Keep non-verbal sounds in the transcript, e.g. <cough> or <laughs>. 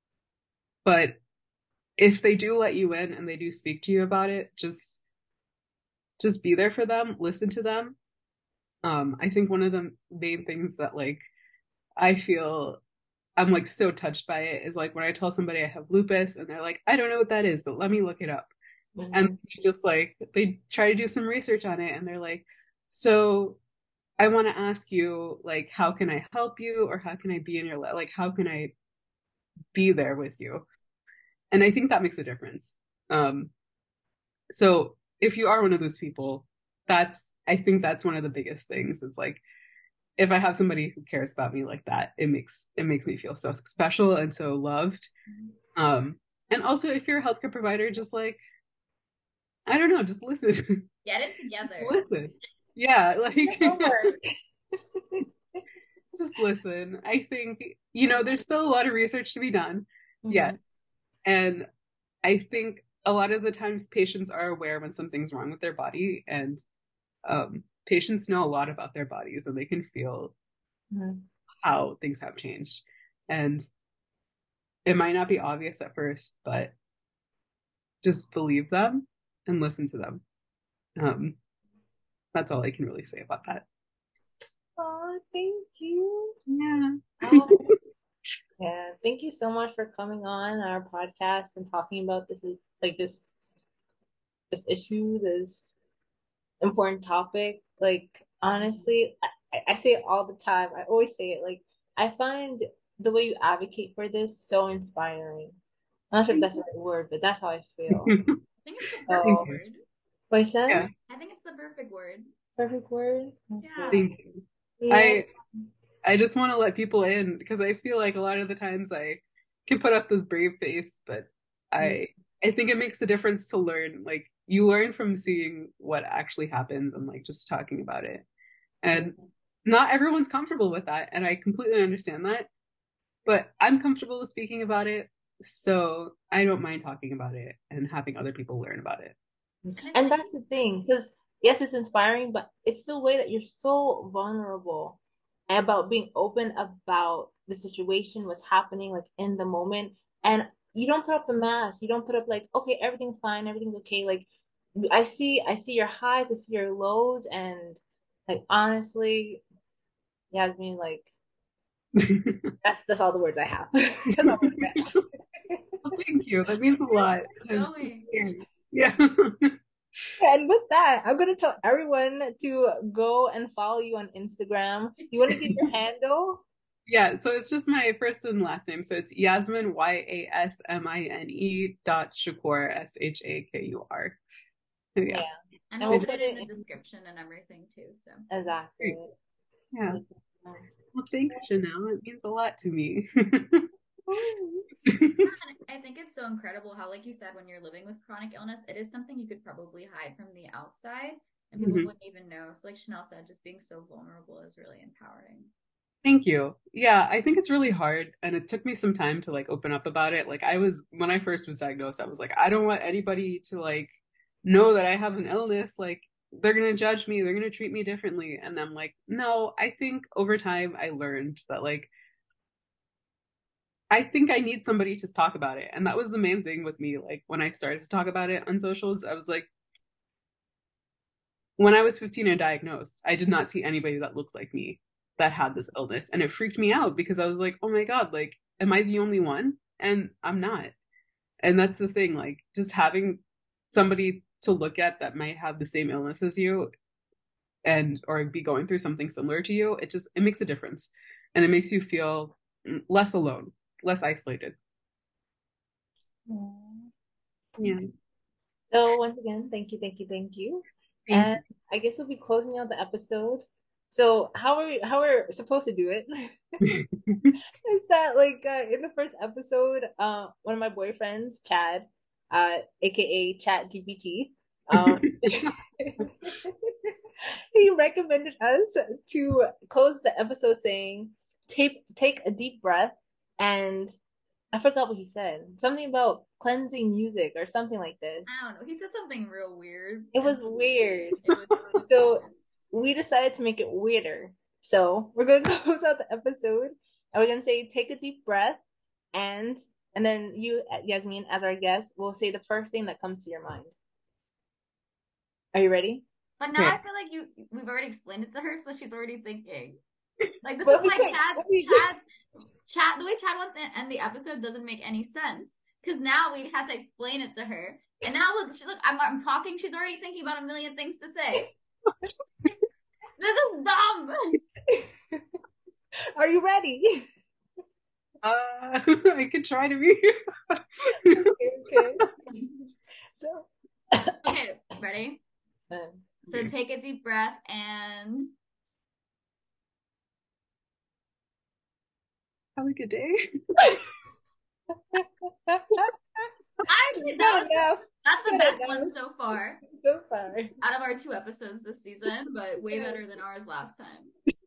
but if they do let you in and they do speak to you about it, just just be there for them, listen to them. Um, I think one of the main things that like I feel I'm like so touched by it is like when I tell somebody I have lupus and they're like, I don't know what that is, but let me look it up. And they just like they try to do some research on it and they're like, so I want to ask you like how can I help you or how can I be in your life? Like how can I be there with you? And I think that makes a difference. Um so if you are one of those people, that's I think that's one of the biggest things. It's like if I have somebody who cares about me like that, it makes it makes me feel so special and so loved. Um, and also if you're a healthcare provider, just like I don't know, just listen. <laughs> Get it together. listen. Yeah, <laughs> like <laughs> just listen. I think, you know, there's still a lot of research to be done. Mm-hmm. Yes. And I think a lot of the times patients are aware when something's wrong with their body and um, patients know a lot about their bodies and they can feel mm-hmm. how things have changed. And it might not be obvious at first, but just believe them and listen to them. Um, that's all I can really say about that. Oh, thank you. Yeah. Oh, <laughs> yeah. Thank you so much for coming on our podcast and talking about this like this this issue, this important topic. Like honestly, I, I say it all the time. I always say it. Like I find the way you advocate for this so inspiring. I'm not sure if that's the right word, but that's how I feel. <laughs> I think it's the perfect so, word. What I said? Yeah. I think it's the perfect word. Perfect word. Yeah. Thank you. Yeah. I I just want to let people in because I feel like a lot of the times I can put up this brave face, but mm-hmm. I I think it makes a difference to learn. Like you learn from seeing what actually happens and like just talking about it. And not everyone's comfortable with that, and I completely understand that. But I'm comfortable with speaking about it, so I don't mind talking about it and having other people learn about it. And that's the thing, because yes, it's inspiring, but it's the way that you're so vulnerable about being open about the situation, what's happening, like in the moment. And you don't put up the mask. You don't put up like, okay, everything's fine, everything's okay. Like I see, I see your highs, I see your lows, and like honestly, Yasmine, like <laughs> that's that's all the words I have. well, thank you. That means a lot. <laughs> Yeah. <laughs> and with that, I'm gonna tell everyone to go and follow you on Instagram. You want to give your handle? Yeah, so it's just my first and last name. So it's Yasmine Y A S M I N E dot Shakur S H A K U R. Yeah. yeah. And we'll put it in the description and everything too. So exactly. Yeah. Well, thanks, Chanel. It means a lot to me. <laughs> I think it's so incredible how, like you said, when you're living with chronic illness, it is something you could probably hide from the outside and people mm-hmm. wouldn't even know. So, like Chanel said, just being so vulnerable is really empowering. Thank you. Yeah, I think it's really hard and it took me some time to like open up about it. Like I was when I first was diagnosed, I was like, I don't want anybody to like know that I have an illness. Like they're going to judge me, they're going to treat me differently. And I'm like, no, I think over time I learned that like I think I need somebody to talk about it. And that was the main thing with me. Like when I started to talk about it on socials, I was like, when I was 15 and diagnosed, I did not see anybody that looked like me that had this illness. And it freaked me out because I was like, oh my God, like, am I the only one? And I'm not. And that's the thing, like, just having somebody to look at that might have the same illness as you and or be going through something similar to you, it just it makes a difference. And it makes you feel less alone less isolated. Mm-hmm. Yeah. So once again, thank you, thank you, thank you. Thank and you. I guess we'll be closing out the episode. So how are we, how we're supposed to do it <laughs> is that like uh, in the first episode, uh, one of my boyfriends, Chad, uh, aka ChatGPT, um, <laughs> he recommended us to close the episode saying, "Take take a deep breath and I forgot what he said. Something about cleansing music or something like this. I don't know. He said something real weird. It was weird. It was <laughs> so we decided to make it weirder. So we're gonna <laughs> close out the episode and we're gonna say take a deep breath and and then you Yasmine as our guest will say the first thing that comes to your mind. Are you ready? But now yeah. I feel like you we've already explained it to her, so she's already thinking. <laughs> Like this is why Chad, Chad's Chad the way Chad wants to end the episode doesn't make any sense because now we have to explain it to her, and now look, she, look, I'm, I'm talking. She's already thinking about a million things to say. <laughs> this is dumb. <laughs> Are you ready? Uh, <laughs> I could try to be. okay, okay. <laughs> So, okay, ready? Um, so take take a deep breath and Have a good day. Actually that Good was, enough. that's the Good best enough. one so far <laughs> So far. out of our two episodes this season, but way better than ours last time. <laughs>